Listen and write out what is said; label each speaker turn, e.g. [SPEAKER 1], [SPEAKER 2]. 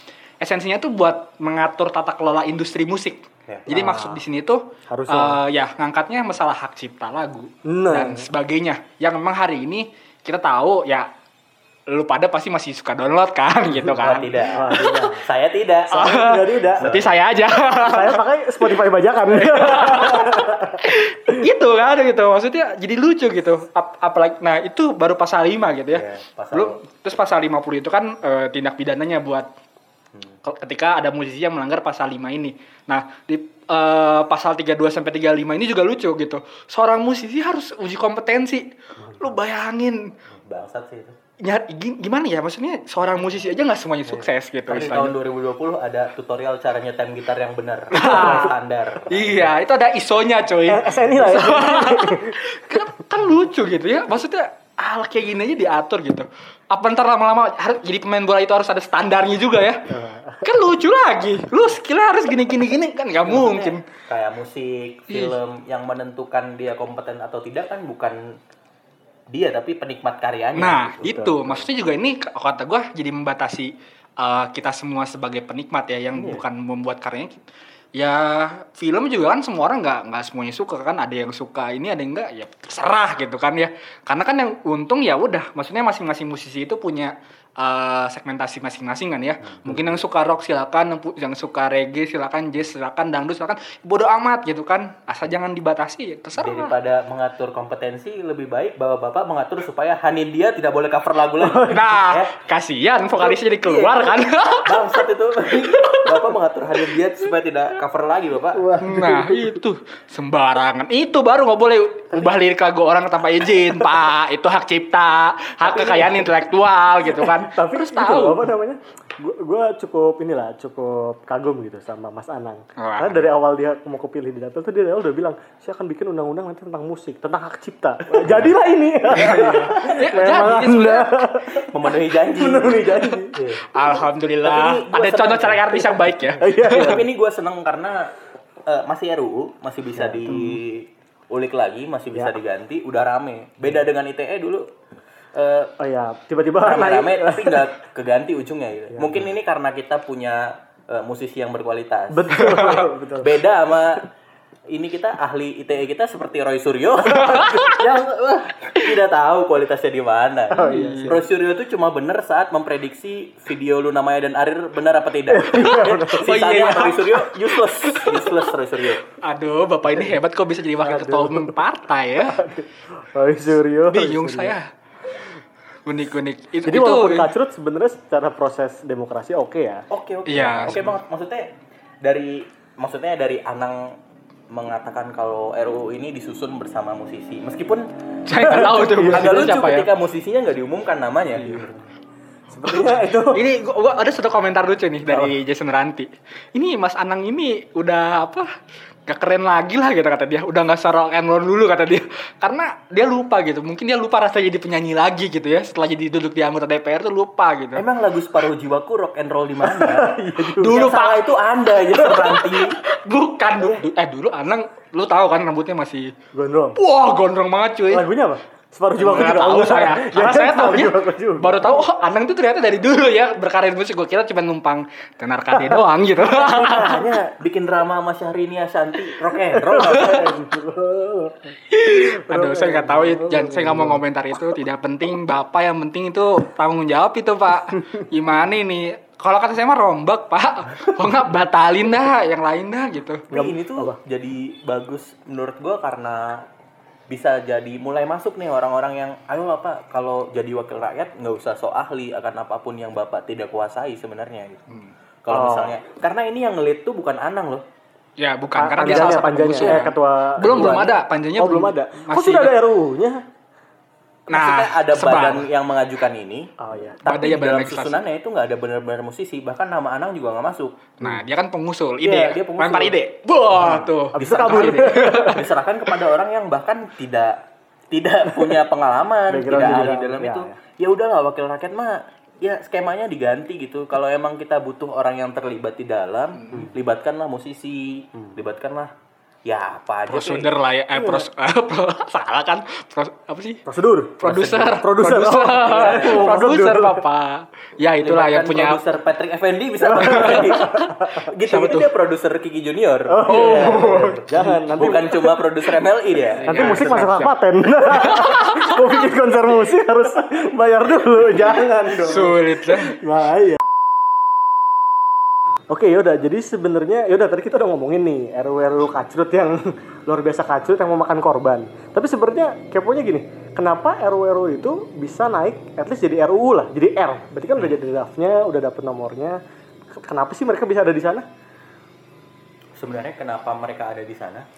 [SPEAKER 1] esensinya tuh buat mengatur tata kelola industri musik.
[SPEAKER 2] Ya.
[SPEAKER 1] jadi maksud di sini tuh
[SPEAKER 3] Harusnya.
[SPEAKER 1] eh, ya ngangkatnya masalah hak cipta lagu
[SPEAKER 3] Nah.
[SPEAKER 1] dan sebagainya. Yang memang hari ini kita tahu ya lu pada pasti masih suka download kan gitu
[SPEAKER 2] Oh,
[SPEAKER 1] kan
[SPEAKER 2] tidak.
[SPEAKER 3] Ah, tidak.
[SPEAKER 2] Saya tidak.
[SPEAKER 3] Tidak, tidak.
[SPEAKER 1] berarti saya aja
[SPEAKER 3] Saya pakai Spotify bajakan.
[SPEAKER 1] gitu kan gitu maksudnya jadi lucu gitu Ap- apalagi nah itu baru pasal 5 gitu ya
[SPEAKER 2] Iya, pasal-
[SPEAKER 1] Lu, terus pasal 50 itu kan eh, tindak pidananya buat
[SPEAKER 2] Hmm.
[SPEAKER 1] ke- ketika ada musisi yang melanggar pasal 5 ini nah di eh, pasal 32 sampai 35 ini juga lucu gitu seorang musisi harus uji kompetensi lu bayangin
[SPEAKER 2] Bangsat sih itu.
[SPEAKER 1] nyari gi- gimana ya maksudnya seorang musisi aja nggak semuanya sukses gitu
[SPEAKER 2] di
[SPEAKER 1] istilahnya.
[SPEAKER 2] tahun 2020 ada tutorial cara nyetem gitar yang benar. Standar.
[SPEAKER 1] Iya, itu ada isonya coy.
[SPEAKER 3] Eh, SNI lah ya.
[SPEAKER 1] kan, kan lucu gitu ya. Maksudnya hal kayak gini aja diatur gitu. Apa ntar lama-lama harus jadi pemain bola itu harus ada standarnya juga ya? kan lucu lagi. Lu skillnya harus gini-gini gini kan nggak mungkin.
[SPEAKER 2] Kayak musik, film yang menentukan dia kompeten atau tidak kan bukan dia tapi penikmat karyanya.
[SPEAKER 1] Nah,
[SPEAKER 2] gitu.
[SPEAKER 1] itu maksudnya juga ini kata gua jadi membatasi uh, kita semua sebagai penikmat ya yang bukan membuat karyanya. Ya film juga kan semua orang nggak nggak semuanya suka kan ada yang suka ini ada yang enggak ya terserah gitu kan ya karena kan yang untung ya udah maksudnya masing-masing musisi itu punya uh, segmentasi masing-masing kan ya mungkin yang suka rock silakan yang, suka reggae silakan jazz silakan dangdut silakan bodoh amat gitu kan asal jangan dibatasi ya terserah
[SPEAKER 2] Daripada mengatur kompetensi lebih baik bahwa Bapak mengatur supaya Hanin dia tidak boleh cover lagu lagi.
[SPEAKER 1] Nah,
[SPEAKER 2] Ya.
[SPEAKER 1] kasihan vokalisnya jadi keluar
[SPEAKER 2] Iya.
[SPEAKER 1] kan.
[SPEAKER 2] Bangsat itu. Bapak mengatur Hanin dia supaya tidak cover lagi, Bapak.
[SPEAKER 1] nah, itu sembarangan. Itu baru nggak boleh ubah lirik lagu orang tanpa izin, Pak. Itu hak cipta, hak kekayaan intelektual gitu kan.
[SPEAKER 3] Tapi
[SPEAKER 1] Terus
[SPEAKER 3] itu
[SPEAKER 1] tahu.
[SPEAKER 3] apa namanya? Gua, gua cukup inilah, cukup kagum gitu sama Mas Anang.
[SPEAKER 1] Wah.
[SPEAKER 3] Karena dari awal dia mau kepilih di dapil tuh dia dari awal udah bilang, saya akan bikin undang-undang nanti tentang musik, tentang hak cipta. Jadilah ini.
[SPEAKER 1] Ya,
[SPEAKER 3] Memang
[SPEAKER 1] jadi
[SPEAKER 3] anda
[SPEAKER 2] Memenuhi janji.
[SPEAKER 3] memenuhi janji.
[SPEAKER 1] Alhamdulillah. Ada contoh cara artis yang baik ya.
[SPEAKER 3] Iya, iya.
[SPEAKER 2] Tapi ini gue seneng karena eh, masih RUU, masih bisa diulik lagi, masih bisa
[SPEAKER 3] Ya.
[SPEAKER 2] diganti, udah rame. Beda dengan ITE dulu. Eh,
[SPEAKER 3] Oh iya, tiba-tiba
[SPEAKER 2] rame-rame tapi nggak keganti ujungnya gitu. Mungkin ini karena kita punya eh, musisi yang berkualitas.
[SPEAKER 3] Betul, betul.
[SPEAKER 2] Beda sama ini kita ahli ITE kita seperti Roy Suryo yang wah, tidak tahu kualitasnya di mana.
[SPEAKER 3] Oh, iya
[SPEAKER 2] Roy Suryo itu cuma benar saat memprediksi video Luna Maya dan Arir benar apa tidak. Sisanya
[SPEAKER 1] iya.
[SPEAKER 2] Roy Suryo useless, useless Roy Suryo.
[SPEAKER 1] Aduh, Bapak ini hebat kok bisa jadi wakil ketua umum partai ya.
[SPEAKER 3] Roy Suryo.
[SPEAKER 1] Bingung
[SPEAKER 3] Roy Suryo.
[SPEAKER 1] saya. Unik-unik. Itu,
[SPEAKER 3] Jadi
[SPEAKER 1] itu
[SPEAKER 3] walaupun kacrut sebenarnya secara proses demokrasi oke ya.
[SPEAKER 2] Oke oke.
[SPEAKER 1] Iya.
[SPEAKER 2] Oke banget maksudnya dari maksudnya dari Anang mengatakan kalau RUU ini disusun bersama musisi. Meskipun
[SPEAKER 1] saya nggak tahu tuh
[SPEAKER 2] agak
[SPEAKER 1] itu
[SPEAKER 2] lucu
[SPEAKER 1] siapa ya.
[SPEAKER 2] ketika musisinya nggak diumumkan namanya.
[SPEAKER 3] Sepertinya itu
[SPEAKER 1] Ini gua, gua ada satu komentar lucu nih dari Jason Ranti. Ini Mas Anang ini udah apa? Gak keren lagi lah gitu kata dia. Udah nggak rock and roll dulu kata dia. Karena dia lupa gitu. Mungkin dia lupa rasanya jadi penyanyi lagi gitu ya. Setelah jadi duduk di anggota DPR tuh lupa gitu.
[SPEAKER 2] Emang lagu separuh jiwaku rock and roll di mana?
[SPEAKER 1] Dulu
[SPEAKER 2] Yang salah
[SPEAKER 1] Pak
[SPEAKER 2] itu Anda gitu nanti.
[SPEAKER 1] bukan dulu. Eh dulu Anang lu tahu kan rambutnya masih
[SPEAKER 3] gondrong.
[SPEAKER 1] wah gondrong banget cuy.
[SPEAKER 3] Lagunya apa? Separuh jiwaku
[SPEAKER 1] Nggak
[SPEAKER 3] juga
[SPEAKER 1] tahu saya. Karena
[SPEAKER 3] Ya,
[SPEAKER 1] saya tahunya baru tahu oh Anang tuh ternyata dari dulu ya berkarir musik. Gue kira cuma numpang tenar KD doang gitu.
[SPEAKER 2] Hanya bikin drama sama Syahrini Ashanti rock and roll.
[SPEAKER 1] Aduh, saya nggak tahu ya. Jangan, saya nggak mau komentar itu. Tidak penting. Bapak yang penting itu tanggung jawab itu, Pak. Gimana ini? Kalau kata saya mah rombak, Pak. Kok nggak batalin dah, yang lain dah gitu.
[SPEAKER 2] Tapi ini tuh jadi bagus menurut gua karena bisa jadi mulai masuk nih orang-orang yang ayo bapak kalau jadi wakil rakyat nggak usah so ahli akan apa pun yang bapak tidak kuasai sebenarnya gitu. Kalau
[SPEAKER 3] Oh.
[SPEAKER 2] misalnya karena ini yang ngelit tuh bukan Anang loh.
[SPEAKER 1] Ya, bukan karena dia salah satu
[SPEAKER 3] panjanya. Eh, ketua
[SPEAKER 1] belum belum
[SPEAKER 3] ketuanya.
[SPEAKER 1] ada, panjanya
[SPEAKER 3] Oh, belum ada. Kok
[SPEAKER 1] Masih
[SPEAKER 3] sudah ada RUU-nya?
[SPEAKER 2] Maksudnya
[SPEAKER 1] Nah,
[SPEAKER 2] ada
[SPEAKER 1] sebar.
[SPEAKER 2] badan yang mengajukan ini.
[SPEAKER 3] Oh iya.
[SPEAKER 2] Tapi
[SPEAKER 1] Badan
[SPEAKER 2] di
[SPEAKER 1] ya, badan
[SPEAKER 2] dalam susunannya itu nggak ada benar-benar musisi, bahkan nama Anang juga nggak masuk.
[SPEAKER 1] Nah, dia kan pengusul,
[SPEAKER 2] Iya,
[SPEAKER 1] ide.
[SPEAKER 2] dia pengusul.
[SPEAKER 1] Lempar ide. Wah, tuh.
[SPEAKER 3] Habis itu kabur.
[SPEAKER 2] diserahkan kepada orang yang bahkan tidak tidak punya pengalaman, tidak
[SPEAKER 3] di
[SPEAKER 2] ahli
[SPEAKER 3] dalam-
[SPEAKER 2] dalam
[SPEAKER 3] ya,
[SPEAKER 2] itu.
[SPEAKER 3] ya.
[SPEAKER 2] Ya udahlah wakil rakyat mah ya skemanya diganti gitu. Kalau emang kita butuh orang yang terlibat di dalam, libatkanlah musisi, libatkanlah ya apa aja.
[SPEAKER 1] prosuder lah ya eh pros pro- salah kan Pros- apa sih
[SPEAKER 3] Prosedur.
[SPEAKER 1] produser
[SPEAKER 3] Produser.
[SPEAKER 1] produser
[SPEAKER 3] Oh.
[SPEAKER 1] produser
[SPEAKER 3] Prosedur.
[SPEAKER 1] papa ya itulah yang punya
[SPEAKER 2] produser Patrick Effendi bisa gitu gitu dia produser Kiki Junior.
[SPEAKER 3] Oh, jangan nanti
[SPEAKER 2] Bukan cuma produser MLI dia.
[SPEAKER 3] nanti
[SPEAKER 1] Ya,
[SPEAKER 3] musik masuk hak
[SPEAKER 1] siap.
[SPEAKER 3] paten. Mau bikin konser musik harus bayar dulu, jangan dong.
[SPEAKER 1] sulit lah
[SPEAKER 3] Bahaya. Oke yaudah jadi sebenarnya yaudah tadi kita udah ngomongin nih RW RW kacrut yang luar biasa kacrut yang mau makan korban. Tapi sebenarnya keponya gini, kenapa RW RW itu bisa naik at least jadi RUU lah, jadi R. Berarti kan udah jadi draftnya, udah dapet nomornya. Kenapa sih mereka bisa ada di sana?
[SPEAKER 2] Sebenarnya kenapa mereka ada di sana?